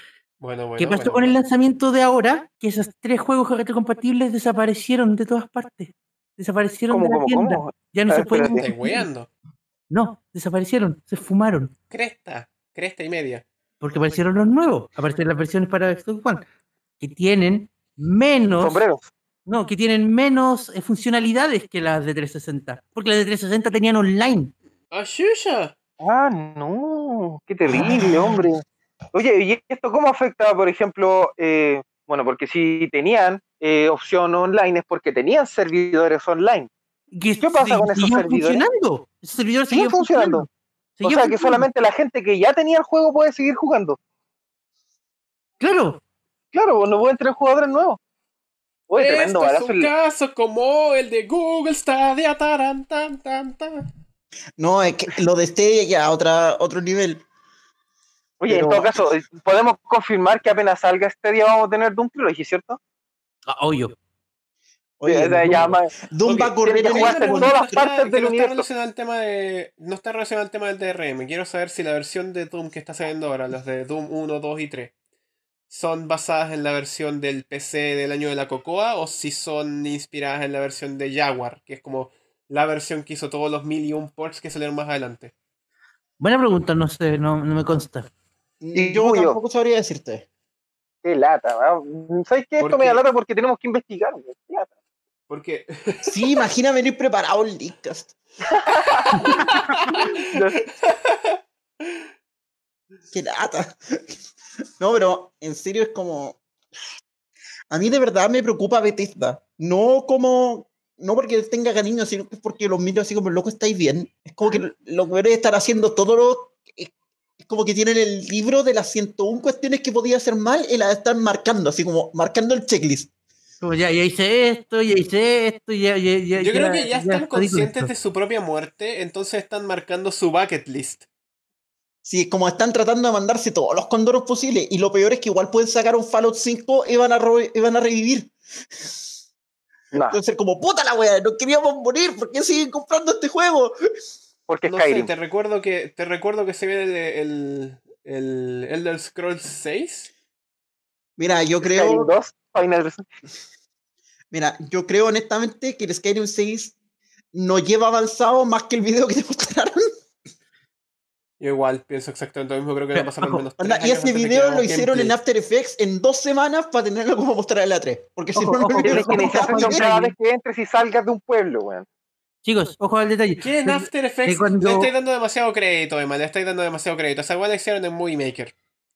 Bueno, bueno. ¿Qué pasó bueno, con el bueno. lanzamiento de ahora? Que esos tres juegos retrocompatibles desaparecieron de todas partes. Desaparecieron ¿Cómo, de la cómo, tienda. cómo? Ya no A se ver, pueden. espérate. Estoy weando. No, desaparecieron, se fumaron. Cresta, cresta y media. Porque aparecieron los nuevos. Aparecieron las versiones para Xbox One. Que tienen menos. Sombreros. No, que tienen menos eh, funcionalidades que las de 360. Porque las de 360 tenían online. ¡Ayuya! Ah, no, qué terrible, hombre. Oye, ¿y esto cómo afecta, por ejemplo, eh, bueno, porque si tenían eh, opción online es porque tenían servidores online. ¿Qué pasa con esos servidores? funcionando. Esos servidores Siguen seguían funcionando. O Seguían sea, funcionando. que solamente la gente que ya tenía el juego puede seguir jugando. Claro, Claro, pues no pueden entrar jugadores nuevos. Oye, Esto tremendo este es balazo. un el- caso como el de Google Stadia, taran, tan, tan, tan. No, es que lo de Stadia ya a otra, otro nivel. Oye, pero- en todo caso, eh, podemos confirmar que apenas salga este día vamos a tener Doom Trilogy, ¿cierto? Ah, obvio. Oye, O sea, ya Doom, más- Doom Ok, va a correr tiene que en jugarse el- en todas las Que no partes está del universo. relacionado al tema de- no está relacionado al tema del DRM. Quiero saber si la versión de Doom que está saliendo ahora, las de Doom 1, 2 y 3, son basadas en la versión del PC del año de la Cocoa o si son inspiradas en la versión de Jaguar, que es como la versión que hizo todos los mil y un ports que salieron más adelante. Buena pregunta, no sé, no, no me consta. Y Yo Julio. tampoco sabría decirte. Qué lata, ¿verdad? ¿sabes qué? ¿Por Esto me da qué? lata porque tenemos que investigar. güey. Qué lata. Porque Sí, imagina venir preparado el Leakcast. Qué lata. No, pero en serio es como. A mí de verdad me preocupa Bethesda. No como. No porque les tenga cariño, sino que es porque los miro así como, loco, estáis bien. Es como que los debería estar haciendo todo lo es como que tienen el libro de las 101 cuestiones que podía hacer mal y las están marcando, así como marcando el checklist. Como ya, ya hice esto, ya hice esto, ya. ya, ya Yo creo que ya estoy están con conscientes esto. de su propia muerte, entonces están marcando su bucket list. Sí, como están tratando de mandarse todos los condoros posibles. Y lo peor es que igual pueden sacar un Fallout 5 y van a, ro- y van a revivir. No, Entonces, como puta la wea, no queríamos morir, ¿por qué siguen comprando este juego? porque No sé, Skyrim. te recuerdo que, te recuerdo que se viene el, el, el Elder Scrolls 6. Mira, Este yo Skyrim creo, 2, Final mira, yo creo honestamente que el Skyrim 6 no lleva avanzado más que el video que te mostraron. Yo igual pienso exactamente lo mismo, creo que va a pasar al menos Onda, tres y años ese antes de que video lo hagamos hicieron en gameplay. After Effects en dos semanas para tenerlo como mostrar en la 3. Porque si Ojo, no, no ojo, lo que hubieran Pero como Tienes que mostrado está hacerlo en cada Skyrim. vez que entres y salgas de un pueblo, weón. Chicos, ojo al detalle. ¿Qué en After Effects? cuando- Le estáis dando demasiado crédito, Emma, le estáis dando demasiado crédito. O sea, igual la hicieron en Movie Maker.